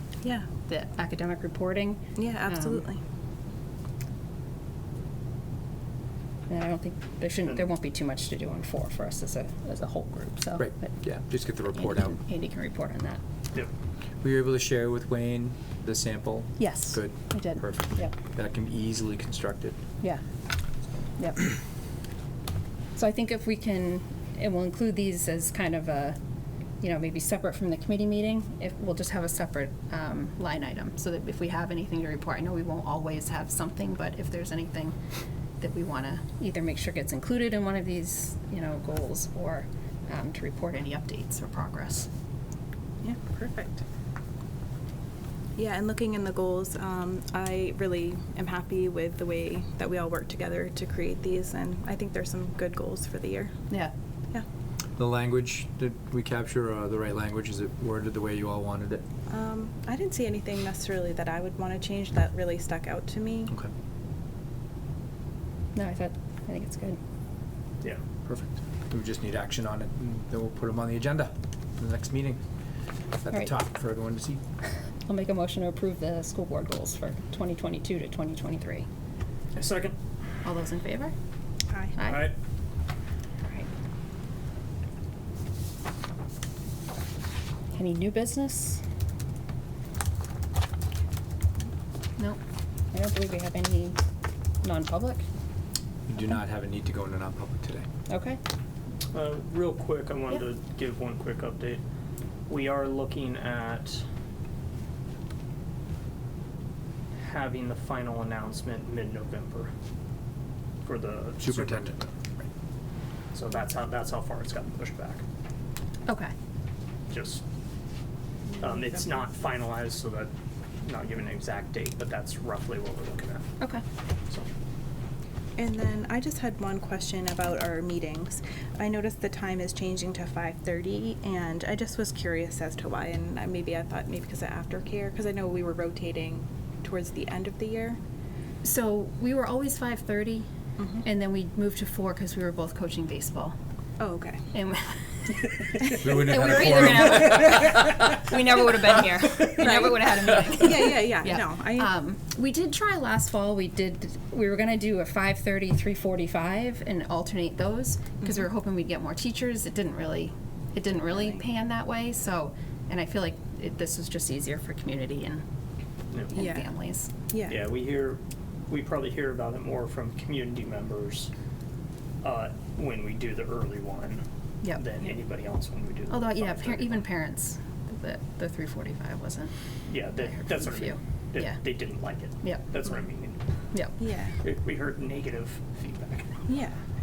Yeah. the academic reporting. Yeah, Um, absolutely. And I don't think, there shouldn't, there won't be too much to do on four for us as a, as a whole group, so. Right, Oh, but yeah, just get the report Andy out. can- Andy can report on that. Yep. Were you able to share with Wayne the sample? Yes, Good. I did. Perfect. Yep. That can be easily constructed. Yeah. Yep. So I think if we can, and we'll include these as kind of a, you know, maybe separate from the committee meeting, if, we'll just have a separate um, line item, so that if we have anything to report, I know we won't always have something, but if there's anything that we want to either make sure gets included in one of these, you know, goals, or um, to report any updates or progress. Yeah, perfect. Yeah, and looking in the goals, um, I really am happy with the way that we all work together to create these, and I think there's some good goals for the year. Yeah. Yeah. The language, did we capture uh, the right language? Is it worded the way you all wanted it? Um, I didn't see anything necessarily that I would want to change that really stuck out to me. Mm-hmm. Okay, No, I thought, I think it's good. Yeah. perfect. We just need action on it, and then we'll put them on the agenda for the next meeting at the Right. top for everyone to see. I'll make a motion to approve the school board goals for 2022 to 2023. A second. All those in favor? Hi. Aye. All right. Alright. Any new business? No, I don't believe we have any non-public. We do not have a need to go into non-public today. Okay, Uh, real quick, I wanted Yeah. to give one quick update. We are looking at having the final announcement mid-November for the Superintendent. So that's how that's how far it's gotten pushed back. okay. Just um, it's not finalized, so that not giving an exact date, but that's roughly what we're looking at. Okay. So And then I just had one question about our meetings. I noticed the time is changing to 5:30, and I just was curious as to why. And I- maybe I thought maybe because of aftercare, because I know we were rotating towards the end of the year. So we were always five thirty, Mhm. and then we moved to four because we were both coaching baseball. Oh, okay. And we- We and wouldn't have we had were a either quorum. gonna- we never would have been here. We never Right. would have had a meeting. Yeah, yeah, yeah, no, I- um, we did try last fall. We did. We were gonna do a 5:30, 3:45, and alternate those because we were hoping we'd get more teachers. It didn't really. It didn't really Mm-hmm. Right. pan that way. So, and I feel like it, this was just easier for community and, and Yeah. families. Yeah. Yeah, we hear, we probably hear about it more from community members uh, when we do the early one Yep. than anybody else when we do. the Although, yeah, par- 5:30. even parents, the the 3:45 wasn't. I Yeah, heard that, that's from what a I few. mean. They- Yeah. They didn't like it. Yep. That's what I mean. Yep. Yeah. We- We heard negative feedback. Yeah.